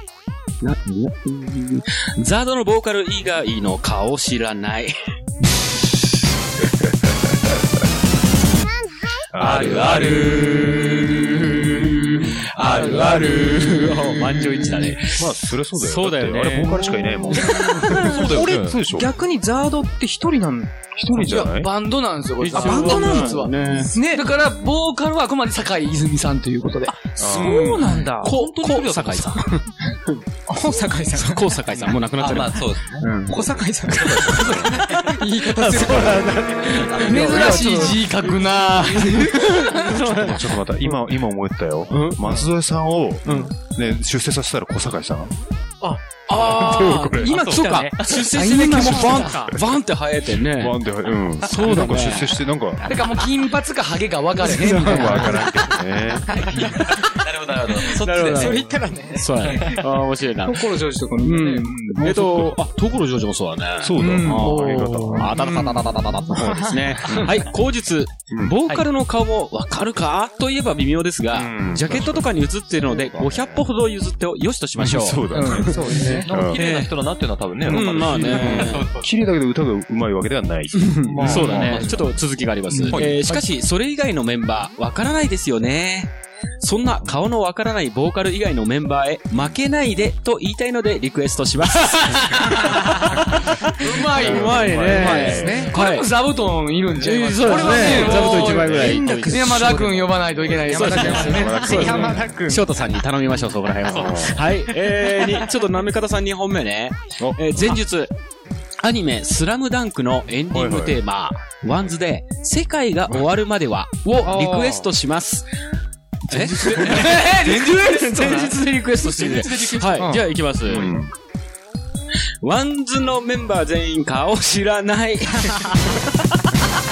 ななザードのボーカル以外の顔知らない。あるある。あるある。満場一致だね。まあ、そりゃそうだよ。そうだよねってあれ、ボーカルしかいないもん。そうだよ、俺、そうでしょ一逆にザードって一人なん人じゃないいやバンドなんですよ、これ。あバンドなんです実は。ね。ね。だから、ボーカルはあくまで坂井泉さんということで。そうなんだ。こ、こ、坂井さん。小坂井さん。こ、坂井さん。もう亡くなっちあ、ゃう。まあそうですね。小坂井さん。言い方する。珍しい字書くなぁ。ちょっと待った、今、今思ったよ。松添さんを、ね、出世させたら小坂井さん。 あー今、そうか。出世する気もバン、バンって生えてね。ワンで、うん。そうだなねんか出世して、なんか、だからもう金髪かハゲか分かれへんみたいなんかわな。からんけどね。なるほど、なるほど。そっちなるでほどね。それ言ったらね。そう やね。ああ、面白いな。心ジョージとこうの ん。えっと、あ、ところジョージもそうだね。そうだ、うんああ、ありがたあ、たたたたたたたたそうですね。はい、後日う、んボーカルの顔もわかるかといえば微妙ですがう、んジャケットとかに映っているので、500歩ほど譲ってよしとしましょう。そうだね。そうですね。なんか綺麗な人だなっていうのは多分ね、うんわかるまあね綺麗だけど歌が上手いわけではない。そうだね。ちょっと続きがあります。えーしかし、それ以外のメンバー、わからないですよね。そんな顔のわからないボーカル以外のメンバーへ、負けないでと言いたいのでリクエストし ます。うまい。うまいね。うまいですね。これも座布団いるんじゃいますえーそうこでれすねはね、座布団一枚ぐらいもう山田くん呼ばないといけないですね。山田くん。翔太さんに頼みましょう、 そこら辺は。はい、えー、に、ちょっとなめ方さん2本目ね。えー、前述。アニメ、スラムダンクのエンディングテーマ、ワンズで、世界が終わるまでは、をリクエストします。 前日でリクエスト前日でリクエストしてるねはい、じゃあ行きます。んワンズのメンバー全員顔知らない。